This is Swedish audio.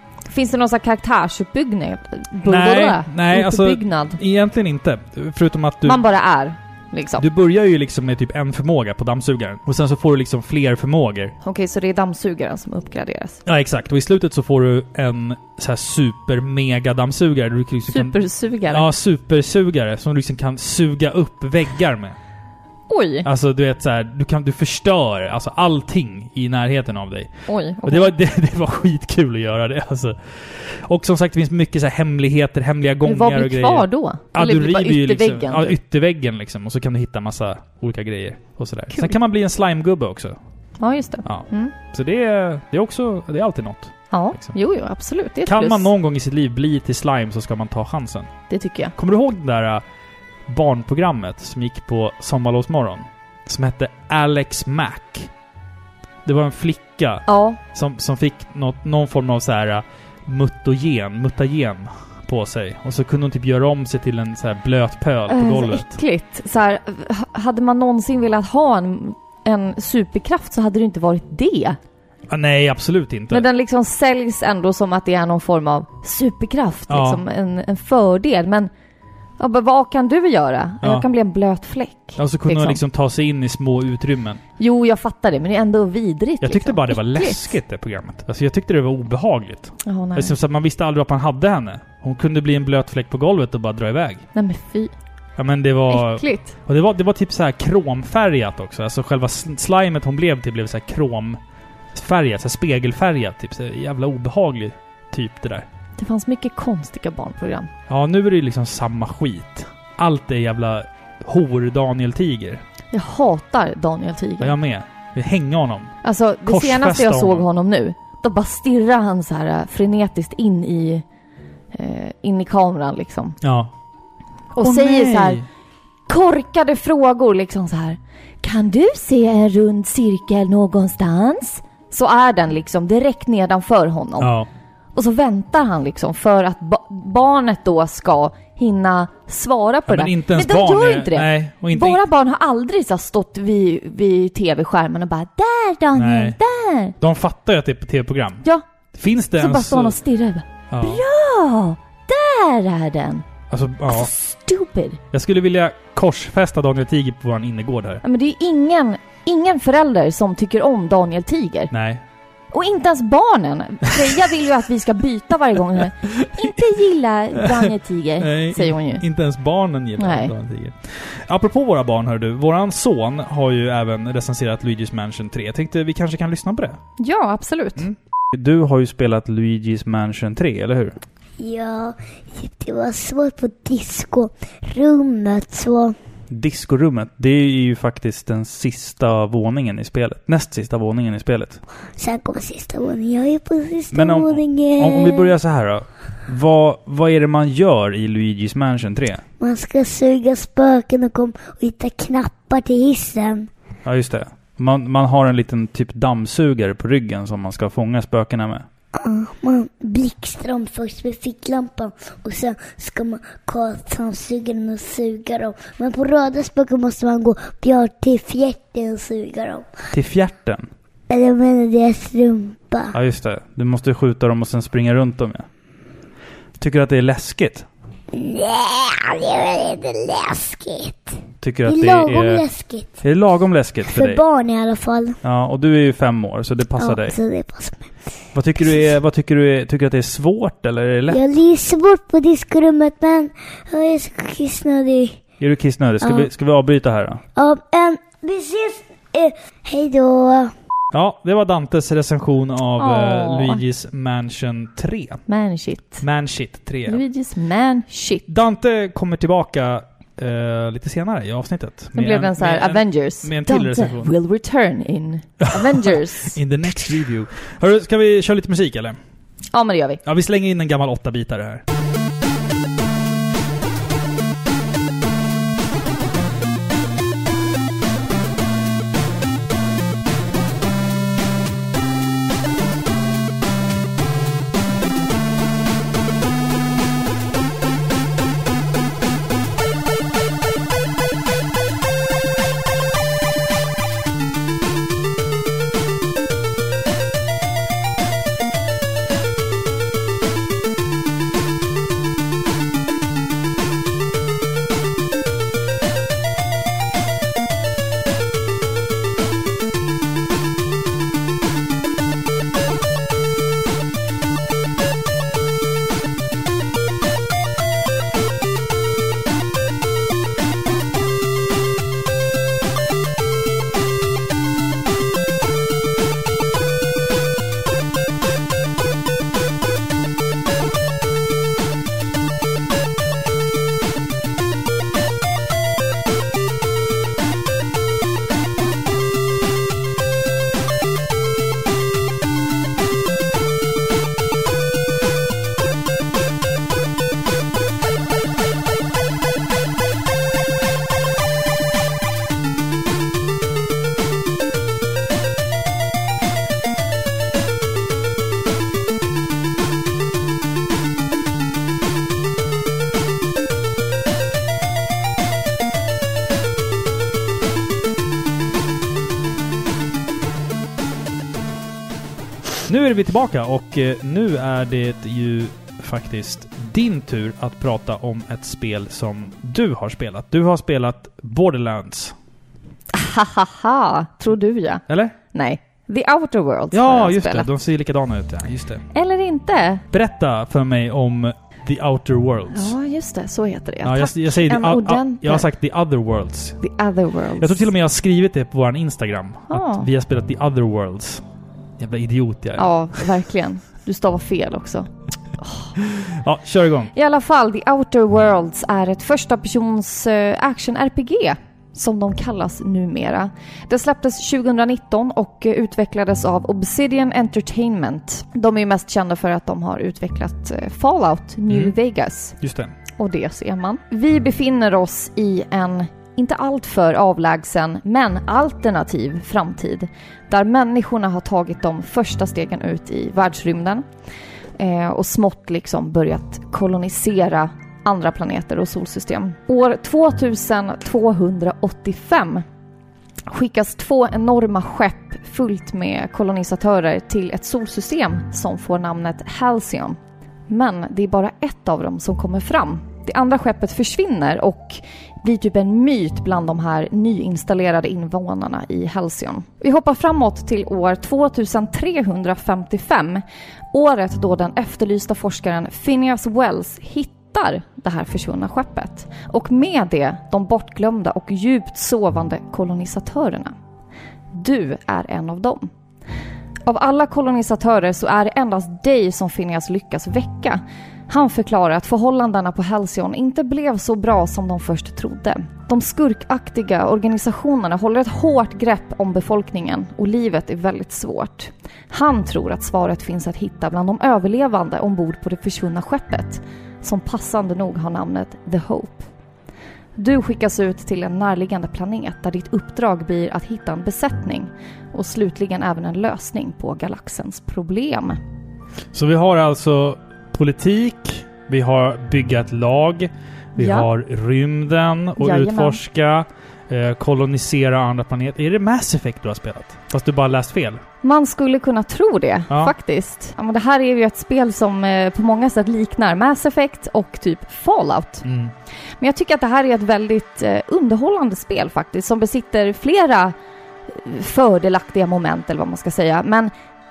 Finns det någon sån här karaktärsuppbyggnad? Nej, nej, alltså-? Egentligen inte. Förutom att du... Man bara är, liksom. Du börjar ju liksom med typ en förmåga på dammsugaren. Och sen så får du liksom fler förmågor. Okej, så det är dammsugaren som uppgraderas? Ja, exakt. Och i slutet så får du en så här super-mega-dammsugare. Liksom kan, Supersugare? Ja, supersugare som du liksom kan suga upp väggar med. Oj, Alltså du vet så här, du kan, du förstör alltså allting i närheten av dig. oj. Och det var, det, det var skitkul att göra det alltså. Och som sagt det finns mycket så här hemligheter, hemliga gångar Vad blir och grejer. kvar då? Ja, Eller du blir river ju liksom, ja, typ? ytterväggen liksom. Och så kan du hitta massa olika grejer och sådär. Sen kan man bli en slimegubbe också. ja, just det. Ja. Mm. Så det är, det är också, det är alltid något. Ja, Liksom. jo, jo, absolut. Kan plus. man någon gång i sitt liv bli till slime så ska man ta chansen. Det tycker jag. Kommer du ihåg det där äh, barnprogrammet som gick på Sommarlovsmorgon? Som hette Alex Mac. Det var en flicka Ja, som, som fick något, någon form av så här äh, mutagen, mutagen på sig. Och så kunde hon typ göra om sig till en så här blöt pöl på äh, så golvet. äckligt. Så här, hade man någonsin velat ha en, en superkraft så hade det inte varit det. Ah, nej, absolut inte. Men den liksom säljs ändå som att det är någon form av superkraft, Ja. liksom en, en fördel. Men ja, vad kan du göra? Ja. Jag kan bli en blöt fläck. och så kunde hon liksom. liksom ta sig in i små utrymmen. Jo, jag fattar det, men det är ändå vidrigt. Jag tyckte liksom. bara det var Äckligt. läskigt det programmet. Alltså jag tyckte det var obehagligt. Jaha, nej. Liksom, så man visste aldrig att man hade henne. Hon kunde bli en blöt fläck på golvet och bara dra iväg. nej men fy. Ja men det var... Äckligt. Och det var, det var typ så här kromfärgat också. Alltså själva sl- slimet hon blev till blev så här kromfärgat, så här spegelfärgat. Typ så jävla obehaglig typ det där. Det fanns mycket konstiga barnprogram. Ja, nu är det ju liksom samma skit. Allt är jävla hor-Daniel Tiger. Jag hatar Daniel Ja, Tiger. jag med. Vi hänger honom. Alltså, det Korsfästa senaste jag såg honom. nu, då bara stirrar han så här äh, frenetiskt in i, eh, in i kameran liksom. Ja. Och Åh, säger nej! så här korkade frågor liksom så här. Kan du se en rund cirkel någonstans? Så är den liksom direkt nedanför honom. Ja. Och så väntar han liksom för att ba- barnet då ska hinna svara på ja det. men inte ens men de barn gör är, inte det. Nej, och inte... Våra barn har aldrig så stått vid, vid tv-skärmen och bara Där Daniel, Nej. där! De fattar ju att det är på tv-program. Ja, Finns det så bara ens... står han och stirrar. Bara, Ja. Ja, där är den! Alltså, ja. Alltså stupid! Jag skulle vilja korsfästa Daniel Tiger på vår innergård här. Ja, men det är ingen, ingen förälder som tycker om Daniel Tiger. Nej. Och inte ens barnen. Freja vill ju att vi ska byta varje gång. Inte gilla Daniel Tiger, Nej, säger hon ju. Inte ens barnen gillar Nej. Daniel Tiger. Apropå våra barn, hör du. Våran son har ju även recenserat Luigi's Mansion 3. Jag tänkte vi kanske kan lyssna på det. Ja, absolut. Mm. Du har ju spelat Luigi's Mansion 3, eller hur? Ja, det var svårt på discorummet så... Discorummet, det är ju faktiskt den sista våningen i spelet. Näst sista våningen i spelet. Sen kommer sista våningen. Jag är på sista Men om, våningen. om, om vi börjar så här då. Vad, vad är det man gör i Luigi's Mansion 3? Man ska suga spöken och kom och hitta knappar till hissen. Ja, just det. Man, man har en liten typ dammsugare på ryggen som man ska fånga spökena med. Ja, man blixtrar först med ficklampan och sen ska man ta sugaren och suga dem. Men på röda spöken måste man gå till fjärten och suga dem. Till fjärten. Eller jag menar deras rumpa. Ja, just det. Du måste skjuta dem och sen springa runt dem, ja. Tycker du att det är läskigt? Nej, det är inte läskigt. Tycker Det att är det lagom är... läskigt. Är det lagom läskigt för, För dig? barn i alla fall. Ja, och du är ju fem år, så det passar ja, dig. så det passar mig. Vad tycker du är... Vad tycker du är... Tycker att det är svårt, eller är det lätt? Jag är svårt på diskorummet men jag är så kissnödig. Är du kissnödig? Ska, Ja. vi, ska vi avbryta här då? Ja, um, vi ses. Uh, hej då. Ja, det var Dantes recension av uh, Luigi's Mansion 3. Man shit. Manshit 3. Luigi's man shit. Dante kommer tillbaka eh, lite senare i avsnittet. Sen blev den så här med en- Avengers. med en till Dante recension. will return in Avengers. In the next review. Hörru, ska vi köra lite musik eller? ja, men det gör vi. Ja, vi slänger in en gammal åtta bitare här. Tillbaka och eh, nu är det ju faktiskt din tur att prata om ett spel som du har spelat. Du har spelat Borderlands, Hahaha, tror du ja. eller? Nej. The Outer Worlds Ja, just spelat. det. De ser likadana ut, ja. Just det. Eller inte. Berätta för mig om The Outer Worlds. Ja, just det. Så heter det. Ja, jag, jag säger en the. Jag har sagt The Other Worlds. The Other Worlds. Jag tror till och med jag har skrivit det på vår Instagram. Ah. Att vi har spelat The Other Worlds. Jävla idiot jag är. Ja, verkligen. Du stavar fel också. Ja, kör igång. I alla fall, The Outer Worlds är ett första persons eh, action-RPG som de kallas numera. Det släpptes 2019 och eh, utvecklades av Obsidian Entertainment. De är ju mest kända för att de har utvecklat eh, Fallout New Mm. Vegas. Just det. Och det ser man. Vi befinner oss i en inte alltför avlägsen, men alternativ framtid där människorna har tagit de första stegen ut i världsrymden eh, och smått liksom börjat kolonisera andra planeter och solsystem. År 2285 skickas två enorma skepp fullt med kolonisatörer till ett solsystem som får namnet Halcyon. Men det är bara ett av dem som kommer fram. Det andra skeppet försvinner och blir typ en myt bland de här nyinstallerade invånarna i Halcyon. Vi hoppar framåt till år 2355, året då den efterlysta forskaren Phineas Wells hittar det här försvunna skeppet. Och med det de bortglömda och djupt sovande kolonisatörerna. Du är en av dem. Av alla kolonisatörer så är det endast dig som Phineas lyckas väcka. Han förklarar att förhållandena på Halcyon inte blev så bra som de först trodde. De skurkaktiga organisationerna håller ett hårt grepp om befolkningen och livet är väldigt svårt. Han tror att svaret finns att hitta bland de överlevande ombord på det försvunna skeppet, som passande nog har namnet The Hope. Du skickas ut till en närliggande planet där ditt uppdrag blir att hitta en besättning och slutligen även en lösning på galaxens problem. Så vi har alltså politik, vi har bygga ett lag, vi Ja. har rymden och Jajamän. utforska, eh, kolonisera andra planeter. Är det Mass Effect du har spelat? Fast du bara läst fel? Man skulle kunna tro det, Ja. faktiskt. Ja, men det här är ju ett spel som eh, på många sätt liknar Mass Effect och typ Fallout. Mm. Men jag tycker att det här är ett väldigt eh, underhållande spel faktiskt, som besitter flera eh, fördelaktiga moment, eller vad man ska säga, men